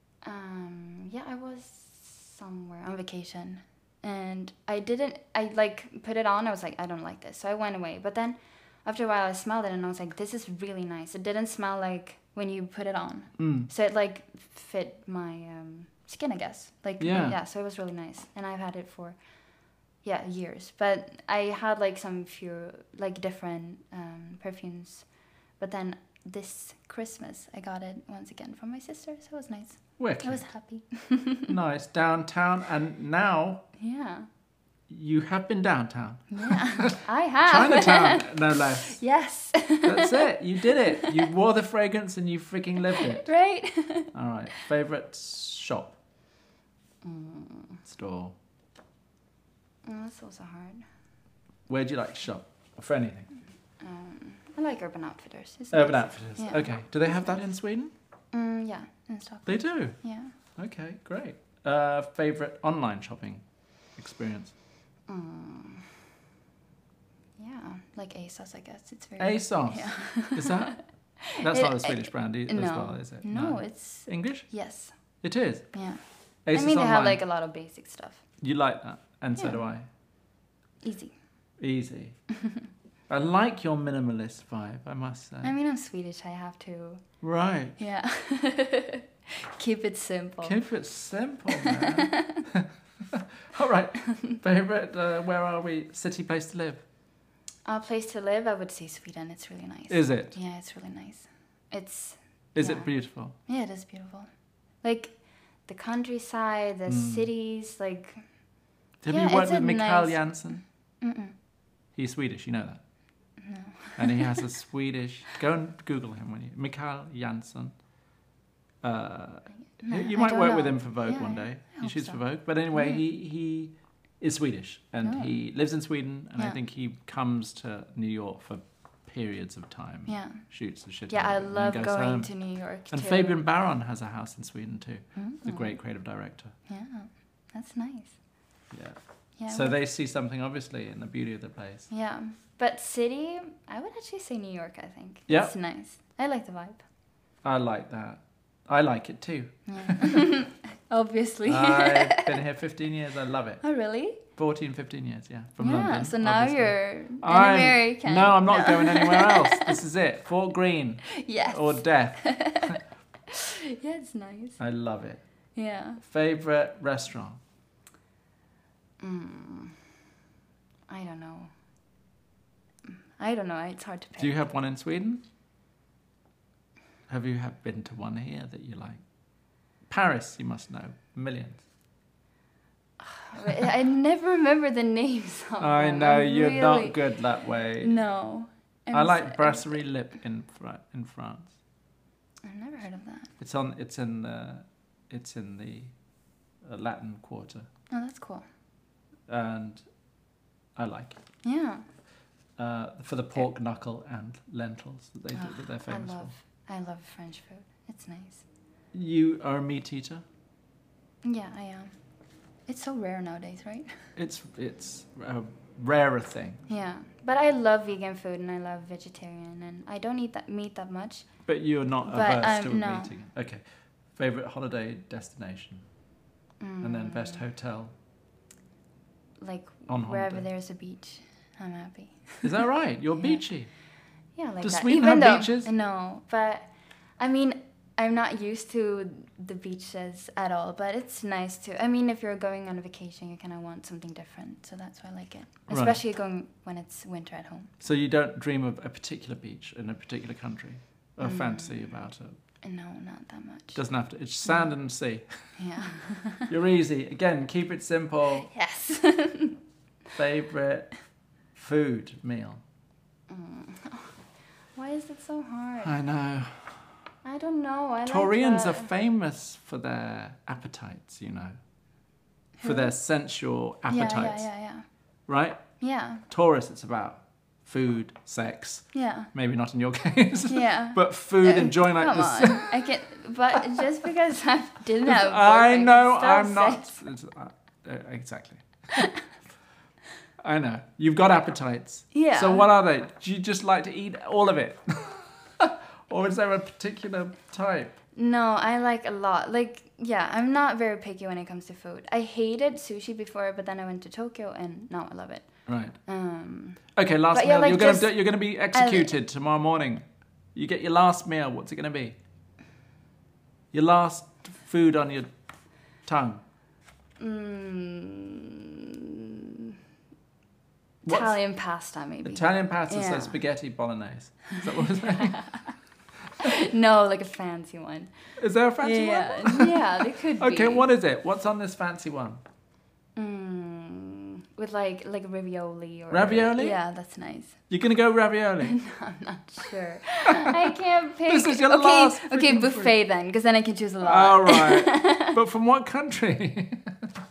Um, yeah, I was somewhere on vacation, and I didn't. I like put it on. I was like, I don't like this, so I went away. But then, after a while, I smelled it, and I was like, this is really nice. It didn't smell like when you put it on, Mm. so it like fit my um, skin, I guess. Like Yeah. so it was really nice, and I've had it for yeah years. But I had like some few like different um, perfumes, but then this Christmas I got it once again from my sister, so it was nice. Wicked. I was happy. nice downtown, and now Yeah. you have been downtown, Yeah, I have. Chinatown, no less. yes. That's it. You did it. You wore the fragrance and you freaking lived it. Right? All right. Favorite shop, Mm. store. Oh, that's also hard. Where do you like to shop for anything? Um, I like Urban Outfitters. It's Urban nice. Outfitters. Yeah. Okay. Do they have that in Sweden? Mm, yeah, in Stockholm. They do. Yeah. Okay. Great. Uh, favorite online shopping experience. Mm. Yeah, like ASOS, I guess. It's very. ASOS. Yeah. Is that? That's It- not a it- Swedish brand e- as no. well, is it? No, it's. English. Yes. It is. Yeah. ASOS I mean, they online. have like a lot of basic stuff. You like that, and so Yeah. do I. Easy. Easy. I like your minimalist vibe, I must say. I mean, I'm Swedish. I have to. right. Yeah. Keep it simple. Keep it simple, man. All right. Favorite, uh, where are we? City place to live. A place to live, I would say Sweden. It's really nice. Is it? yeah, it's really nice. It's Is Yeah. it beautiful? yeah, it is beautiful. Like the countryside, the Mm. cities, like Have Yeah, you worked it's with a Mikael nice- Janssen? mm-mm. He's Swedish, you know that. and he has a Swedish. Go and Google him when you. Mikael Janssen. Uh, No, you- you I might don't work with know. him for Vogue Yeah, one I- day. I He hope shoots so. for Vogue. But anyway, Yeah. he, he is Swedish and Oh. he lives in Sweden. And I Yeah. think he comes to New York for periods of time. Yeah. Shoots the shit. Yeah, out I of it and then love goes going home. to New York. And too. Fabian Baron has a house in Sweden too. The Mm. great creative director. Yeah, that's nice. Yeah. Yeah. so we- they see something obviously in the beauty of the place. yeah, but city, I would actually say New York. I think. Yeah. It's nice. I like the vibe. I like that. I like it too. Yeah. Obviously. I've been here 15 years. I love it. oh really? 14, 15 years, yeah, from yeah. London. so now obviously. you're an I'm- American. No, I'm not going anywhere else. This is it. Fort Greene yes. or death. yeah, it's nice. I love it. Yeah. Favorite restaurant? Mm. I don't know. Mm, I don't know. It's hard to pick. Do you have one in Sweden? Have you have been to one here that you like? Paris, you must know. Millions. I I never remember the names. Of I them. know Oh, I'm you're really- not good that way. No. I'm I s- like I'm- Brasserie Lip in Fra- in France. I've never heard of that. It's on. It's in the. It's in the uh, Latin Quarter, Oh, that's cool. and I like it Yeah. uh, for the pork knuckle and lentils that they do, Ah, that they're famous I for. love, I love French food. It's nice. You are a meat eater. Yeah, I am. It's so rare nowadays, right? It's it's a rarer thing, Yeah. But I love vegan food and I love vegetarian and I don't eat that meat that much. but you're not But, averse um, to no. meat eating. Okay, favorite holiday destination, and then best Mm, hotel. Like on wherever holiday. there's a beach, I'm happy. Is that right? You're Yeah. beachy. Yeah, like Does that. Sweden Even have though, beaches? No, but I mean, I'm not used to the beaches at all. But it's nice to. I mean, if you're going on a vacation, you kind of want something different. So that's why I like it, Right. especially going when it's winter at home. So you don't dream of a particular beach in a particular country, or Mm. fantasy about it. And No, not that much. Doesn't have to. It's Mm. sand and sea. yeah. You're easy. Again, keep it simple. yes. Favorite food meal. Mm. Why is it so hard? I know. I don't know. I Taurians are like, uh, famous for their appetites. You know, for Who? their sensual yeah, appetites. Yeah, yeah, Right? yeah, Taurus, it's about food, sex. yeah, Maybe not in your case, yeah, yeah. but food Uh, and joy like Come this. on, I can. But just because I didn't have. a I boyfriend, know it's still I'm not. sex. it's- uh, uh, exactly. I know. You've got appetites. Yeah. So what are they? Do you just like to eat all of it? or is there a particular type? No, I like a lot. Like, yeah, I'm not very picky when it comes to food. I hated sushi before, but then I went to Tokyo and now I love it. Right. Um, Okay, last But yeah, meal. like you're gonna just- do, you're gonna be executed tomorrow morning. You get your last meal. What's it gonna be? Your last food on your tongue. mm, What's- Italian pasta, maybe. Italian pasta, so Yeah. spaghetti bolognese. Is that what it's no, like a fancy one. Is there a fancy one? yeah, yeah, they could be. Okay, what is it? What's on this fancy one? Mm, with like like ravioli or Ravioli? Yeah, that's nice. You're gonna go ravioli. I'm not sure. I can't pick. This is your okay, last okay, freaking buffet then, because then I can choose a lot. All right. but from what country?